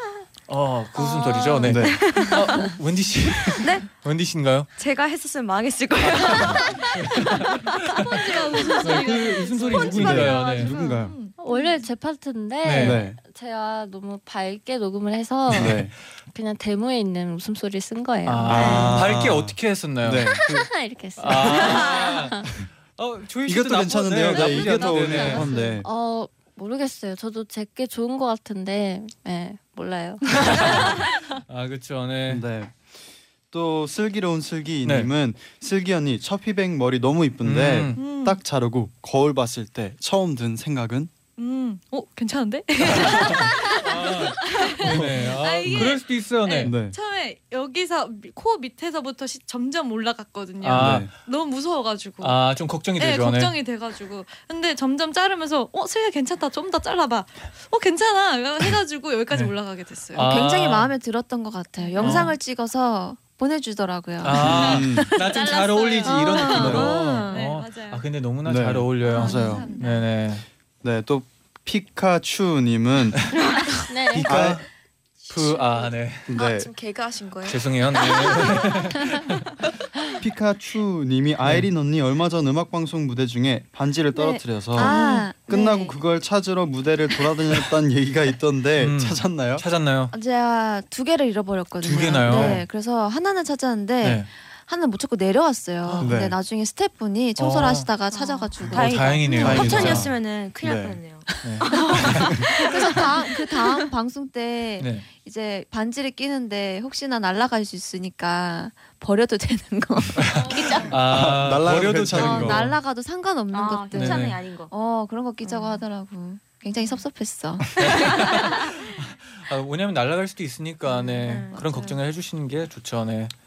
어, 그 웃음소리죠. 네. 네. 아, 원디 씨. 네? 원디 씨인가요? 제가 했었으면 망했을 거예요. 네, 그 웃음소리 누구인가요? 네. 네. 누군가요? 원래 제 파트인데 네. 네. 제가 너무 밝게 녹음을 해서 네. 그냥 데모에 있는 웃음소리 쓴 거예요. 아, 아. 밝게 어떻게 했었나요? 네. 이렇게 했어요. 아. 어, 조이 씨도 이것도 나쁘- 괜찮은데요. 네, 네, 나쁘지 이게 더 않은데. 오늘 한데. 어 모르겠어요. 저도 제게 좋은 것 같은데 네, 몰라요. 아, 그렇죠. 네. 네. 또 슬기로운 슬기님은 슬기 언니 첫 피백 머리 너무 이쁜데 음. 딱 자르고 거울 봤을 때 처음 든 생각은 음, 어 괜찮은데? 아, 네. 아, 아, 이게- 그럴 수도 있어요. 네. 네. 처음에 여기서 미- 코 밑에서부터 시, 점점 올라갔거든요. 아. 네. 너무 무서워가지고. 아, 좀 걱정이 네, 되죠. 걱정이 돼가지고. 근데 점점 자르면서 어 슬기야 괜찮다. 좀 더 잘라봐. 어 괜찮아. 해가지고 여기까지 네. 올라가게 됐어요. 아. 굉장히 마음에 들었던 것 같아요. 영상을 찍어서 보내주더라고요. 아, 음. 나 좀 잘 어울리지 이런 잘랐어요. 느낌으로. 아, 네, 어. 맞아요. 아, 근데 너무나 네. 잘 어울려요. 맞아요. 네, 네. 네, 또 피카츄님은 네. 피카 프, 아, 네. 네. 지금 개그하신 거예요? 죄송해요. 네. 네. 피카츄님이 아이린 언니 얼마 전 음악 방송 무대 중에 반지를 떨어뜨려서 아, 끝나고 네. 그걸 찾으러 무대를 돌아다녔다는 얘기가 있던데 음. 찾았나요? 찾았나요? 아, 제가 두 개를 잃어버렸거든요. 두 개나요? 네, 그래서 하나는 찾았는데 네. 아, 하나는 못 찾고 내려왔어요. 네. 근데 나중에 스태프분이 청소를 어. 하시다가 찾아가지고 어, 다행이네요. 다행이다. 협찬이었으면은 큰일 날 네. 뻔했네요. 그래서 다음 그 다음 방송 때 네. 이제 반지를 끼는데 혹시나 날아갈 수 있으니까 버려도 되는 거, 아, 날라가도 버려도 괜찮은 되는 어, 거. 날아가도 상관없는 것들, 괜찮- 네네. 아닌 거. 어 그런 거 끼자고 음. 하더라고. 굉장히 섭섭했어. 아, 왜냐면 날아갈 수도 있으니까 네. 음, 그런 맞아요. 걱정을 해주시는 게 좋죠. 네.